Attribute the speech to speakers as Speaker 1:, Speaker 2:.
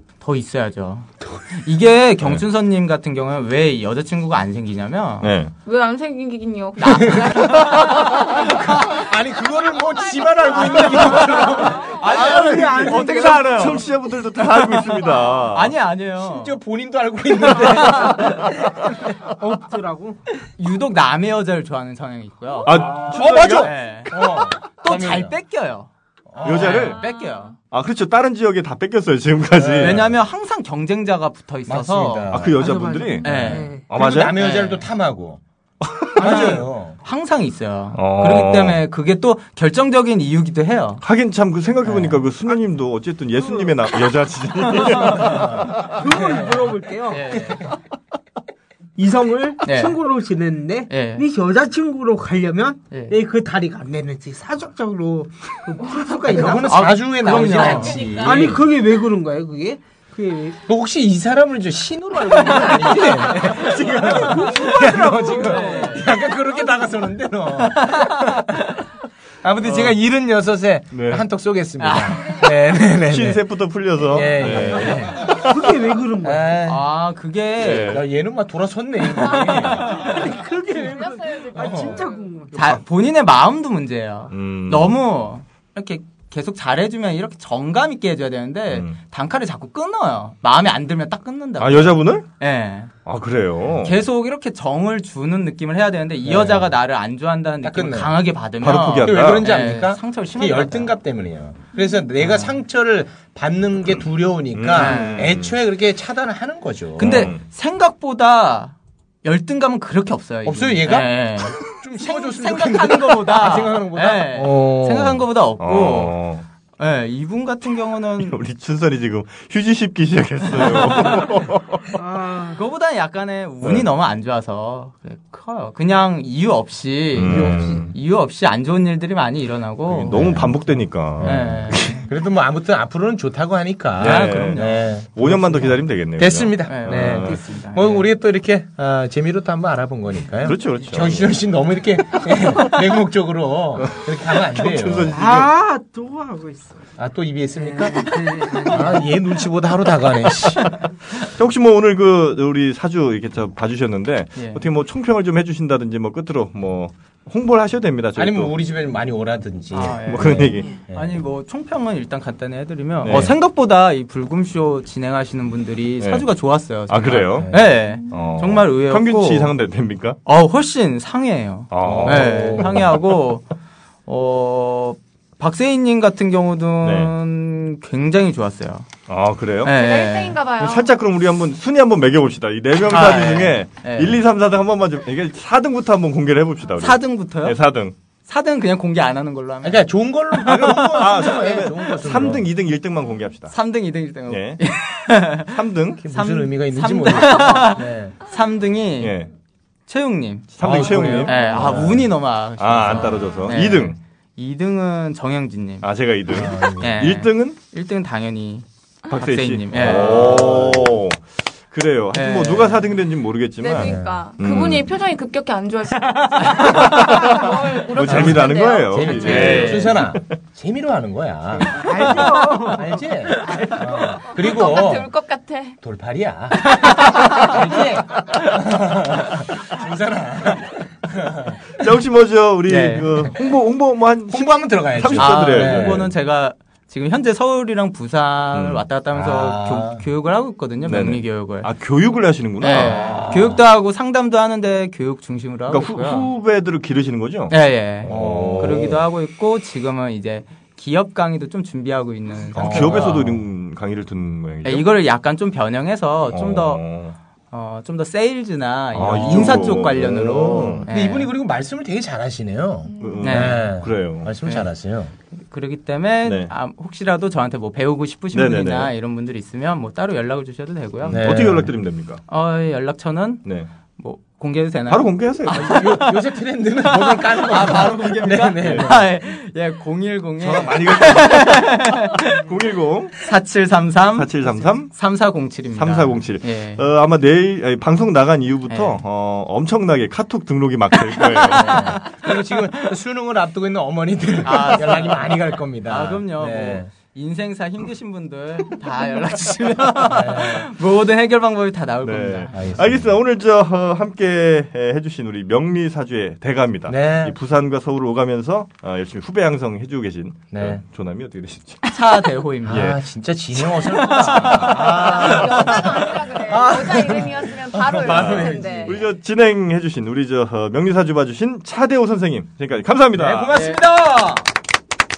Speaker 1: 더 있어야죠. 이게 경춘선님 같은 경우는 왜 여자친구가 안 생기냐면
Speaker 2: 네.
Speaker 3: 왜 안 생기긴요?
Speaker 4: 아니 그거를 뭐 지만 알고 뭐 있는 게 그러니까.
Speaker 2: 아니, 아니,
Speaker 4: 뭐
Speaker 2: 어떻게 다 알아요? 청취자분들도 다 알고 있습니다.
Speaker 1: 아니 아니에요.
Speaker 4: 심지어 본인도 알고 있는데
Speaker 5: 없더라고.
Speaker 1: 유독 남의 여자를 좋아하는 성향이 있고요.
Speaker 2: 아,
Speaker 4: 어, 맞아!
Speaker 1: 네.
Speaker 4: 어.
Speaker 1: 또 잘 뺏겨요.
Speaker 2: 여자를?
Speaker 1: 네, 뺏겨요.
Speaker 2: 아, 그렇죠. 다른 지역에 다 뺏겼어요, 지금까지.
Speaker 1: 네. 왜냐하면 항상 경쟁자가 붙어 있어서
Speaker 4: 맞습니다.
Speaker 2: 아, 그 여자분들이?
Speaker 1: 맞아, 맞아.
Speaker 5: 네.
Speaker 2: 아, 맞아요?
Speaker 4: 그리고 남의 여자를
Speaker 1: 네.
Speaker 4: 또 탐하고. 맞아요.
Speaker 1: 항상 있어요.
Speaker 2: 어.
Speaker 1: 그렇기 때문에 그게 또 결정적인 이유기도 해요.
Speaker 2: 하긴 참, 그 생각해보니까 그 수녀님도 어쨌든 예수님의 나, 여자지.
Speaker 5: 그걸 물어볼게요.
Speaker 1: 예.
Speaker 5: 이성을
Speaker 1: 네.
Speaker 5: 친구로 지냈는데
Speaker 1: 네.
Speaker 5: 네, 여자친구로 가려면
Speaker 1: 네.
Speaker 5: 왜 그 다리가 안 되는지 사적으로 풀 수가 있나?
Speaker 4: 이거는 사주에 나오지
Speaker 1: 그럼요.
Speaker 4: 않지.
Speaker 5: 아니 그게 왜 그런 거예요 그게? 그게 왜?
Speaker 4: 너 혹시 이 사람을 저 신으로 알고 있는 거 아니지? 지금. 야, 너 지금 약간 그렇게 나가서는데, 너. 아무튼
Speaker 1: 어.
Speaker 4: 제가 76에
Speaker 2: 네.
Speaker 4: 한턱
Speaker 1: 아.
Speaker 4: 쏘겠습니다. 네네네.
Speaker 2: 신세부터 풀려서.
Speaker 4: 예,
Speaker 2: 네.
Speaker 4: 예.
Speaker 5: 그게 왜 그런 거예요?
Speaker 4: 아,
Speaker 1: 아 그게
Speaker 2: 네.
Speaker 4: 야, 얘는 막 돌아섰네. 이분이.
Speaker 5: 아니 그게 왜 그런 거예요?
Speaker 2: 어.
Speaker 5: 아 진짜 궁금해.
Speaker 1: 자- 본인의 마음도 문제예요.
Speaker 2: 음.
Speaker 1: 너무 이렇게 계속 잘해주면 이렇게 정감 있게 해줘야 되는데
Speaker 2: 음.
Speaker 1: 단칼에 자꾸 끊어요. 마음에 안 들면 딱 끊는다.
Speaker 2: 아,
Speaker 1: 고
Speaker 2: 여자분을?
Speaker 1: 예.
Speaker 2: 아, 그래요.
Speaker 1: 계속 이렇게 정을 주는 느낌을 해야 되는데 이 여자가 나를 안 좋아한다는
Speaker 4: 딱
Speaker 1: 느낌을
Speaker 4: 끊네요.
Speaker 1: 강하게
Speaker 2: 네.
Speaker 1: 받으면
Speaker 2: 바로 포기한다.
Speaker 4: 그게 왜 그런지
Speaker 1: 예,
Speaker 4: 압니까?
Speaker 1: 상처를
Speaker 4: 그게
Speaker 1: 심하게
Speaker 4: 열등감 때문이에요. 그래서 내가 상처를 받는 게 두려우니까
Speaker 2: 음.
Speaker 4: 애초에 그렇게 차단을 하는 거죠.
Speaker 1: 근데
Speaker 2: 음.
Speaker 1: 생각보다 열등감은 그렇게 없어요. 이분이.
Speaker 4: 없어요, 얘가?
Speaker 1: 예, 예.
Speaker 4: 좀
Speaker 1: 생-
Speaker 4: 심어줬으면 좋겠는데.
Speaker 1: 생각하는 것보다
Speaker 4: 아, 생각하는 것보다?
Speaker 1: 예.
Speaker 4: 어.
Speaker 1: 생각한 것보다 없고
Speaker 2: 어.
Speaker 1: 예, 이분 같은 경우는
Speaker 2: 우리 춘선이 지금 휴지 씹기 시작했어요.
Speaker 5: 아
Speaker 1: 그거보다는 약간의 운이
Speaker 2: 네.
Speaker 1: 너무 안 좋아서 그게 커요. 그냥 이유 없이
Speaker 2: 음.
Speaker 1: 이유 없이 안 좋은 일들이 많이 일어나고
Speaker 2: 너무 반복되니까.
Speaker 1: 예.
Speaker 4: 그래도 뭐 아무튼 앞으로는 좋다고 하니까.
Speaker 2: 네.
Speaker 1: 아, 그럼요.
Speaker 4: 네.
Speaker 2: 5년만 더 기다리면 되겠네요.
Speaker 4: 됐습니다.
Speaker 1: 네,
Speaker 4: 네.
Speaker 1: 네, 됐습니다.
Speaker 4: 뭐
Speaker 1: 예.
Speaker 4: 우리 또 이렇게 아, 재미로 또 한번 알아본 거니까요.
Speaker 2: 그렇죠 그렇죠.
Speaker 4: 정신현 씨 너무 이렇게 예, 맹목적으로 이렇게 가면 안 돼요.
Speaker 5: 아, 또 하고 있어.
Speaker 4: 아 또 입이 있습니까?
Speaker 1: 네,
Speaker 4: 아 얘 눈치보다 하루 다 가네. 씨.
Speaker 2: 아, 자, 혹시 뭐 오늘 그 우리 사주 이렇게 저 봐주셨는데
Speaker 1: 예.
Speaker 2: 어떻게 뭐 총평을 좀 해주신다든지 뭐 끝으로 뭐 홍보를 하셔도 됩니다. 저희
Speaker 4: 아니면
Speaker 2: 또.
Speaker 1: 뭐
Speaker 4: 우리 집에 많이 오라든지.
Speaker 1: 아, 예.
Speaker 2: 뭐 그런 얘기.
Speaker 4: 예.
Speaker 1: 아니 뭐 총평은 일단 간단히 해드리면
Speaker 2: 네.
Speaker 1: 어, 생각보다 이 불금쇼 진행하시는 분들이
Speaker 2: 네.
Speaker 1: 사주가 좋았어요.
Speaker 2: 아
Speaker 1: 정말.
Speaker 2: 그래요?
Speaker 1: 네.
Speaker 2: 어.
Speaker 1: 정말 의외였고.
Speaker 2: 평균치 이상은 되- 됩니까?
Speaker 1: 어 훨씬 상해해요.
Speaker 2: 아.
Speaker 1: 네, 상해하고 어 박세인님 같은 경우는 굉장히 좋았어요.
Speaker 2: 아 네. 그래요?
Speaker 1: 네.
Speaker 3: 1등인가 봐요.
Speaker 2: 뭐 살짝 그럼 우리 한번 순위 한번 매겨봅시다. 이 네 명
Speaker 1: 아,
Speaker 2: 사주
Speaker 1: 예.
Speaker 2: 중에
Speaker 1: 예.
Speaker 2: 1, 2, 3, 4등 한 번만 좀 이게 4등부터 한번 공개를 해봅시다. 우리.
Speaker 1: 4등부터요?
Speaker 2: 네, 4등.
Speaker 1: 4등 그냥 공개 안 하는 걸로 하면
Speaker 4: 그러니까 좋은 걸로. 아, 좋은 거.
Speaker 2: 네, 3등, 2등, 1등만 공개합시다.
Speaker 1: 3등, 2등, 1등.
Speaker 2: 예. 3등.
Speaker 4: 무슨
Speaker 1: 삼-
Speaker 4: 의미가 있는지
Speaker 1: 삼등.
Speaker 4: 모르겠어요. 네.
Speaker 1: 3등이
Speaker 2: 예.
Speaker 1: 최용님.
Speaker 2: 3등
Speaker 4: 아,
Speaker 2: 최용님.
Speaker 4: 그래요?
Speaker 1: 네, 아 운이 너무 아쉬워서.
Speaker 2: 아, 안 떨어져서.
Speaker 1: 네.
Speaker 2: 2등.
Speaker 1: 2등은 정영진님.
Speaker 2: 아, 제가 2등.
Speaker 1: 예.
Speaker 2: 1등은
Speaker 1: 1등은 당연히
Speaker 2: 아. 박세희 씨.
Speaker 1: 박세희님. 예.
Speaker 2: 오. 그래요. 하여튼 뭐
Speaker 1: 예.
Speaker 2: 누가 4등이 된지 는
Speaker 3: 네,
Speaker 2: 모르겠지만
Speaker 3: 그러니까
Speaker 2: 음.
Speaker 3: 그분이 표정이 급격히 안 좋아지고
Speaker 2: 뭐
Speaker 3: 그렇죠.
Speaker 2: 재미나는 거예요.
Speaker 4: 재미,
Speaker 2: 예.
Speaker 4: 재미. 순선아, 재미로 하는 거야. 알죠. 알지? 어. 그리고
Speaker 3: 울것 같아, 울것 같아.
Speaker 4: 돌팔이야. 알지? 순선아.
Speaker 2: 자, 혹시 뭐죠? 우리
Speaker 1: 네.
Speaker 2: 그 홍보 홍보 뭐한
Speaker 4: 홍보 한번 들어가야죠.
Speaker 2: 30초
Speaker 1: 아,
Speaker 2: 드려요.
Speaker 4: 네.
Speaker 1: 이거는 제가 지금 현재 서울이랑 부산을
Speaker 2: 음.
Speaker 1: 왔다 갔다 하면서
Speaker 4: 아.
Speaker 1: 교, 육을 하고 있거든요.
Speaker 2: 네네.
Speaker 1: 명리 교육을.
Speaker 2: 아, 교육을 하시는구나.
Speaker 1: 네. 교육도 하고 상담도 하는데 교육 중심으로 하고
Speaker 2: 그러니까 네. 후,
Speaker 1: 있고요.
Speaker 2: 후배들을 기르시는 거죠?
Speaker 1: 예, 예.
Speaker 2: 오.
Speaker 1: 그러기도 하고 있고 지금은 이제 기업 강의도 좀 준비하고 있는
Speaker 2: 아, 네,
Speaker 1: 상태고요.
Speaker 2: 기업에서도 이런 강의를 듣는
Speaker 1: 예,
Speaker 2: 모양이죠.
Speaker 1: 이거를 약간 좀 변형해서 좀 더 좀 더
Speaker 2: 어.
Speaker 1: 세일즈나 이런
Speaker 2: 아, 이쪽으로.
Speaker 1: 인사 쪽 관련으로
Speaker 2: 오.
Speaker 4: 근데
Speaker 1: 예.
Speaker 4: 이분이 그리고 말씀을 되게 잘하시네요.
Speaker 2: 음,
Speaker 1: 네.
Speaker 2: 그래요.
Speaker 4: 말씀을
Speaker 1: 네.
Speaker 4: 잘하세요.
Speaker 1: 그러기 때문에
Speaker 2: 네.
Speaker 1: 아, 혹시라도 저한테 뭐 배우고 싶으신
Speaker 2: 네네네.
Speaker 1: 분이나 이런 분들이 있으면 뭐 따로 연락을 주셔도 되고요.
Speaker 4: 네.
Speaker 2: 어떻게 연락드리면 됩니까?
Speaker 1: 어, 연락처는
Speaker 2: 네.
Speaker 1: 뭐 공개해도 되나요?
Speaker 2: 바로 공개하세요. 아,
Speaker 4: 요, 새 트렌드는 돈을 까는 거. 아, 바로 공개입니까? 네, 네.
Speaker 1: 아, 예. 예, 010에
Speaker 2: 전화 많이 걸려. 010
Speaker 1: 4733
Speaker 2: 4733
Speaker 1: 3407입니다.
Speaker 2: 3407.
Speaker 1: 예.
Speaker 2: 어, 아마 내일 아니, 방송 나간 이후부터
Speaker 1: 네.
Speaker 2: 어, 엄청나게 카톡 등록이 막 될 거예요.
Speaker 4: 그리고 지금 수능을 앞두고 있는 어머니들
Speaker 1: 아,
Speaker 4: 연락이 많이 갈 겁니다.
Speaker 1: 아, 그럼요.
Speaker 4: 네.
Speaker 1: 뭐 인생사 힘드신 분들 다 연락 주시면 모든 해결 방법이 다 나올
Speaker 2: 네.
Speaker 1: 겁니다.
Speaker 4: 알겠습니다.
Speaker 2: 알겠습니다. 오늘 저 어, 함께 에, 해주신 우리 명리 사주의 대가입니다.
Speaker 4: 네.
Speaker 2: 이 부산과 서울을 오가면서 어, 열심히 후배 양성 해주고 계신
Speaker 4: 네.
Speaker 2: 어, 조남이 어떻게 되시죠?
Speaker 1: 차대호입니다.
Speaker 2: 예.
Speaker 4: 아, 진짜 진행 어설프다. 아.
Speaker 3: 여자가 아니라 그래. 여자 이름이었으면 바로
Speaker 4: 바로
Speaker 3: 읽을
Speaker 4: 읽지.
Speaker 3: 텐데.
Speaker 2: 우리 저 진행해주신 우리 저 어, 명리 사주 봐주신 차대호 선생님 지금까지 감사합니다.
Speaker 4: 네, 고맙습니다.